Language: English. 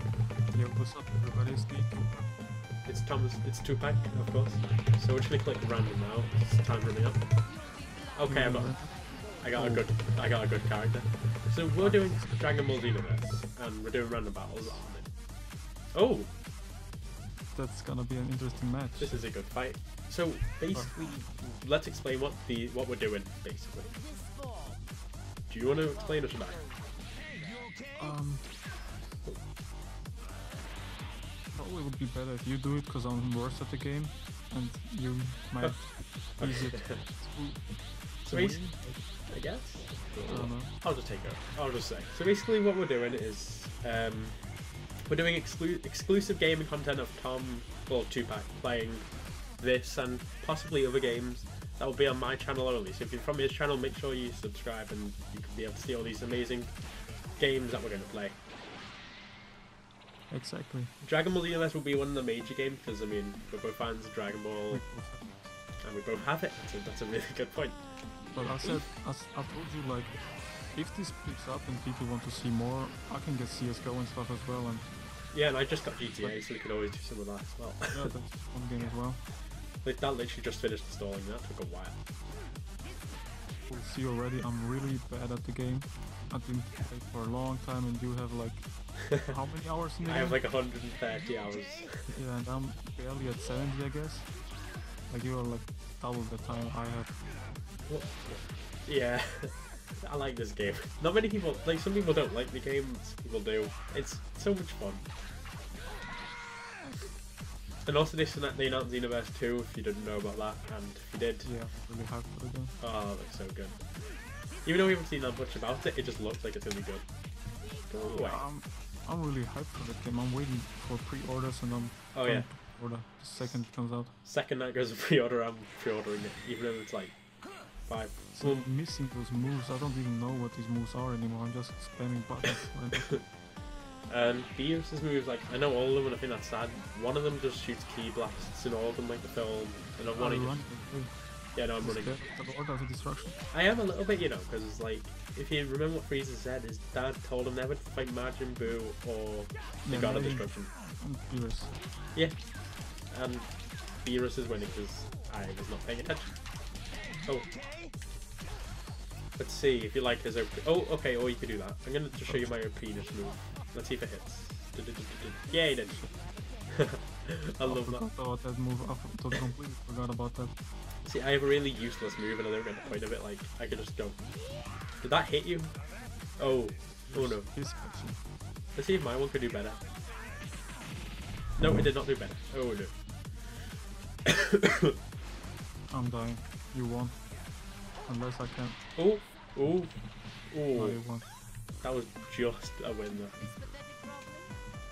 Yeah, what's up everybody? It's. It's Thomas, it's Tupac, of course. So we're just gonna click random now, it's time running up. Okay, I got, I got a good, I got a good character. So we're doing Dragon Ball Xenoverse, and we're doing random battles on it. Oh, That's gonna be an interesting match. this is a good fight. So basically, let's explain what the what we're doing basically. Do you want to explain it to that? Um, probably would be better if you do it because I'm worse at the game, and you might ease it. to- So to basi- win. I guess. I don't know. I'll just take it. I'll just say. So basically, what we're doing is um, we're doing exclu- exclusive gaming content of Tom or Tupac playing this and possibly other games. That will be on my channel only. So if you're from his channel, make sure you subscribe and you can be able to see all these amazing games that we're going to play. Exactly. Dragon Ball Xenoverse will be one of the major games because I mean we're both fans of Dragon Ball and we both have it. So that's a really good point. But I said, as I told you, like, if this picks up and people want to see more, I can get CS:GO and stuff as well, and Yeah, and I just got GTA, so we could always do some of that as well. yeah, that's one game as well. that literally just finished installing. That took a while. We'll see already. I'm really bad at the game. I've been playing for a long time, and you have like how many hours in the I game? have like 130 hours. Yeah, and I'm barely at 70, I guess. Like you are like double the time I have. yeah, I like this game. Not many people, like some people don't like the game, some people do. It's so much fun. And also this and that they announced Xenoverse 2 if you didn't know about that, and if you did, Yeah, really hyped for the game. oh, that looks so good. Even though we haven't seen that much about it, it just looks like it's gonna be good. Go away. I'm, I'm really hyped for the game. I'm waiting for pre-orders, and I'm Oh yeah, to order the second it comes out. second night goes to pre-order, I'm pre-ordering it, even though it's like five. So missing those moves. I don't even know what these moves are anymore. I'm just spamming buttons. Um, and Beerus's moves, like I know all of them, and I think that's sad. One of them just shoots ki blasts in all of them, like the film. And I'm running. Yeah, no, I'm running. that the Lord Destruction? I am a little bit, you know, because it's like if you remember what Frieza said, his dad told him never to fight Majin Buu or the Yeah, God of. Destruction. I'm. Yeah, and Beerus is winning because I was not paying attention. Oh. Let's see if you like his OP. Oh, okay, or you could do that. I'm gonna just show you my OP-ness move. Let's see if it hits. Du-du-du-du-du. Yeah, it did. I love that. forgot about that move. I completely forgot about that. See, I have a really useless move and I don't get the point of it. Like, I could just go. Did that hit you? Oh. Oh no. Let's see if my one could do better. No, it did not do better. Oh no. I'm dying. You won. Unless I can. oh. Oh. No, Oh. you won. That was just a win though.